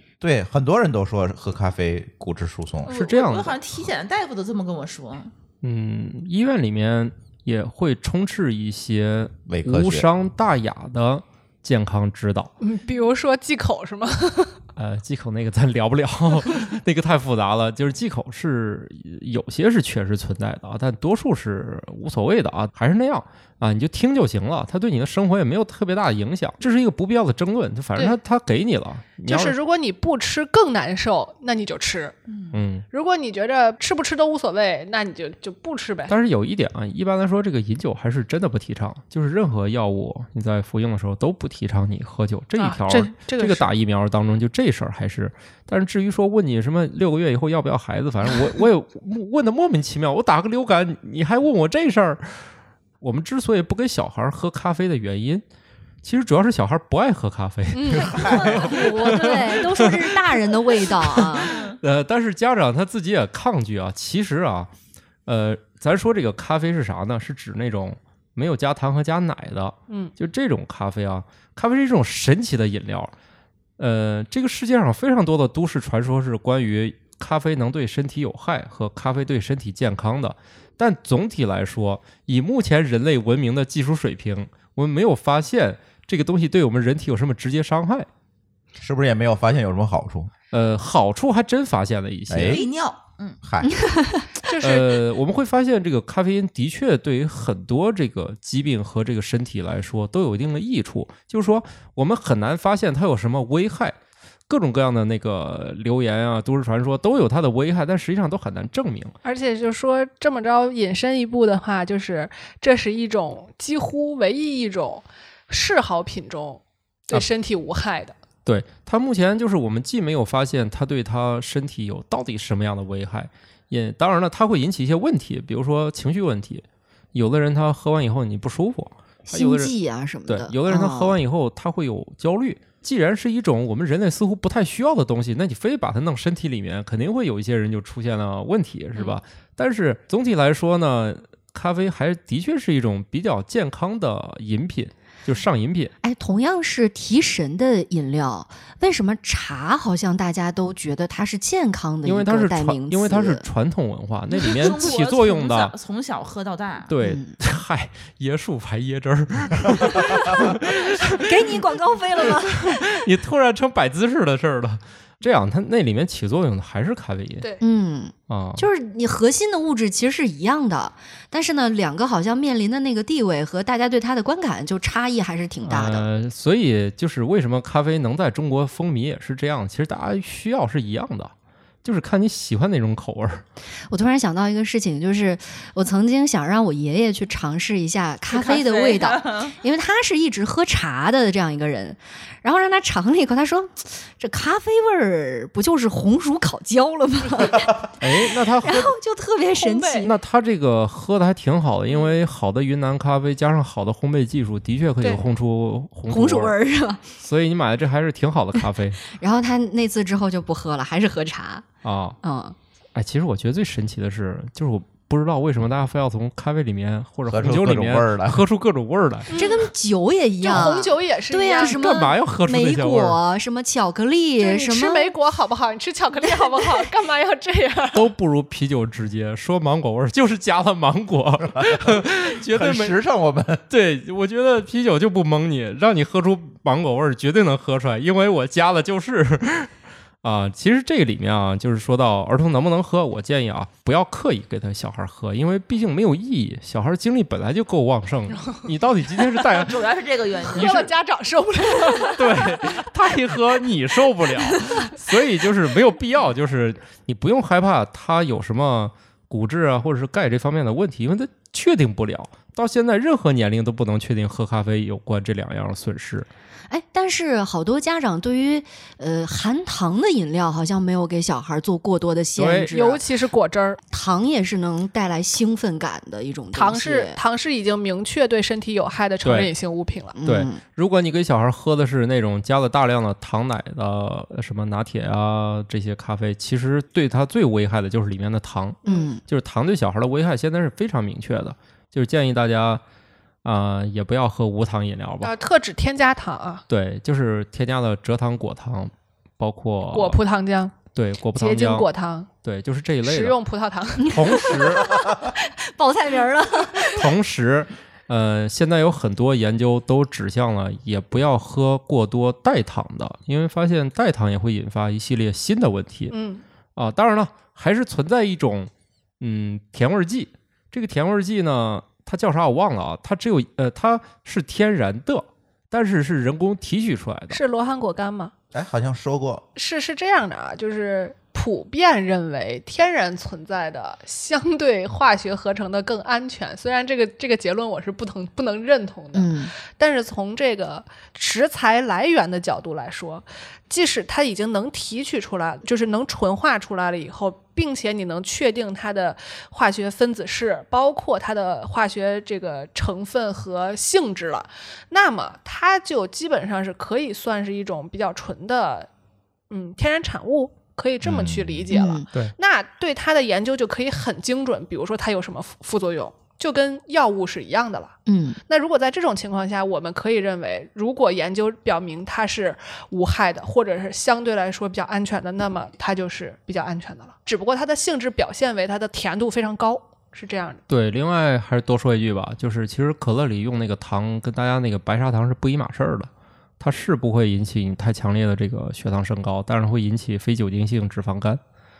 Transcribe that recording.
对，很多人都说喝咖啡骨质疏松，嗯是这样我的好像体检的大夫都这么跟我说。 嗯，医院里面也会充斥一些伪科无学伤大雅的健康指导。嗯比如说忌口是吗？呃，忌口那个咱聊不了， 那个太复杂了。就是忌口是有些是确实存在的啊，但多数是无所谓的啊，还是那样啊，你就听就行了，它对你的生活也没有特别大的影响。这是一个不必要的争论，就反正它它给你了，你就要是如果你不吃更难受，那你就吃；嗯。如果你觉着吃不吃都无所谓，那你就就不吃呗。但是有一点啊，一般来说，这个饮酒还是真的不提倡，就是任何药物你在服用的时候都不提倡你喝酒。这一啊条儿、这这个个是打疫苗当中，就这事儿还是。但是至于说问你什么六个月以后要不要孩子，反 正我我也问的莫名其妙。我打个流感，你还问我这事儿？我们之所以不给小孩儿喝咖啡的原因，其实主要是小孩儿不爱喝咖啡。哎哦对，都说这是大人的味 道啊。呃，但是家长他自己也抗拒啊。其实啊，呃，咱说这个咖啡是啥呢？是指那种没有加糖和加奶的，嗯，就这种咖啡啊。咖啡是一种神奇的饮料，呃，这个世界上非常多的都市传说是关于咖啡能对身体有害和咖啡对身体健康的。但总体来说，以目前人类文明的技术水平，我们没有发现这个东西对我们人体有什么直接伤害。是不是也没有发现有什么好处？呃，好处还真发现了一些，哎利尿，嗯，嗨，就是呃，我们会发现这个咖啡因的确对于很多这个疾病和这个身体来说都有一定的益处，就是说我们很难发现它有什么危害。各种各样的那个流言啊、都市传说都有它的危害，但实际上都很难证明。而且就说这么着引申一步的话，就是这是一种几乎唯一一种嗜好品中对啊身体无害的。对它目前就是我们既没有发现它对它身体有到底什么样的危害，也当然了，它会引起一些问题，比如说情绪问题。有的人他喝完以后你不舒服，还有心的人悸啊什么对的，，有的人他喝哦完以后他会有焦虑。既然是一种我们人类似乎不太需要的东西，那你非把它弄身体里面，肯定会有一些人就出现了问题，是嗯吧？但是总体来说呢，咖啡还的确是一种比较健康的饮品，就上饮品。哎，同样是提神的饮料，为什么茶好像大家都觉得它是健康的一因为它个是代传名词？，因为它是传统文化， 那里面中国起作用的从小，从小喝到大，对嗯，嗨，椰树牌椰汁儿，给你广告费了 吗？你突然成摆姿势的事儿了。这样，它那里面起作用的还是咖啡因对嗯，啊，就是你核心的物质其实是一样的，但是呢，两个好像面临的那个地位和大家对它的观感就差异还是挺大的。呃。所以就是为什么咖啡能在中国风靡也是这样，其实大家需要是一样的，就是看你喜欢哪种口味儿。我突然想到一个事情，就是我曾经想让我爷爷去尝试一下咖啡的味道，因为他是一直喝茶的这样一个人，然后让他尝了一口，他说：“这咖啡味儿不就是红薯烤焦了吗？” 哎，那他喝然，后就特别神奇。那他这个喝的还挺好的，因为好的云南咖啡加上好的烘焙技术，的确可以对烘出红红薯味味儿。儿是吧？所以你买的这还是挺好的咖 啡然后他那次之后就不喝了，还是喝茶。啊！嗯，哎，其实我觉得最神奇的是，就是我不知道为什么大家非要从咖啡里面或者喝红出酒各里种面味儿来喝出各种味儿来，这跟酒也一就样，啊红酒也是对一呀、样什么干嘛要喝出那莓些味儿？果、什么巧克就是力、你什吃么莓果好不好？你吃巧克力好不 好？干嘛要这样？都不如啤酒直接说芒果味儿，就是加了芒 果，绝对很没实 诚，我们对。我觉得啤酒就不蒙你，让你喝出芒果味儿，绝对能喝出来，因为我加了就是。 啊，其实这个里面啊，就是说到儿童能不能喝，我建议啊，不要刻意给他小孩喝，因为毕竟没有意义。小孩精力本来就够旺盛的，你到底今天是带主要是这个原因。喝了家长受不了。对他一喝你受不了，所以就是没有必要，就是你不用害怕他有什么骨质啊或者是钙这方面的问题，因为它确定不了。到现在，任何年龄都不能确定喝咖啡有关这两样损失。哎，但是好多家长对于呃含糖的饮料好像没有给小孩做过多的限对制，啊尤其是果汁儿，糖也是能带来兴奋感的一种东糖西是糖是已经明确对身体有害的成人对饮性物品了。对嗯，如果你给小孩喝的是那种加了大量的糖奶的呃什么拿铁啊这些咖啡，其实对他最危害的就是里面的糖。嗯就是糖对小孩的危害现在是非常明确的，就是建议大家啊、也不要喝无糖饮料吧。啊，特指添加糖啊，对，就是添加了蔗糖、果糖，包括果葡糖浆、对果葡糖结晶浆，果糖、对，就是这一类食的。用葡萄糖。同时，报菜名儿了，同时，呃，现在有很多研究都指向了，也不要喝过多代糖的，因为发现代糖也会引发一系列新的问题嗯，啊。当然了，还是存在一种嗯甜味儿剂，这个甜味儿剂呢，它叫啥我忘了啊，它只有呃它是天然的，但是是人工提取出来的。是罗汉果苷吗？哎，好像说过，是是这样的啊，就是普遍认为天然存在的相对化学合成的更安全。虽然这个这个结论我是不能不能认同的，嗯但是从这个食材来源的角度来说，即使它已经能提取出来，就是能纯化出来了以后，并且你能确定它的化学分子式，包括它的化学这个成分和性质了，那么它就基本上是可以算是一种比较纯的，嗯，天然产物。可以这么去理解了，嗯那对它的研究就可以很精准，比如说它有什么副副作用，就跟药物是一样的了。嗯那如果在这种情况下，我们可以认为，如果研究表明它是无害的，或者是相对来说比较安全的，那么它就是比较安全的了。只不过它的性质表现为它的甜度非常高，是这样的。对，另外还是多说一句吧，就是其实可乐里用那个糖跟大家那个白砂糖是不一码事儿的，它是不会引起你太强烈的这个血糖升高，但是会引起非酒精性脂肪肝，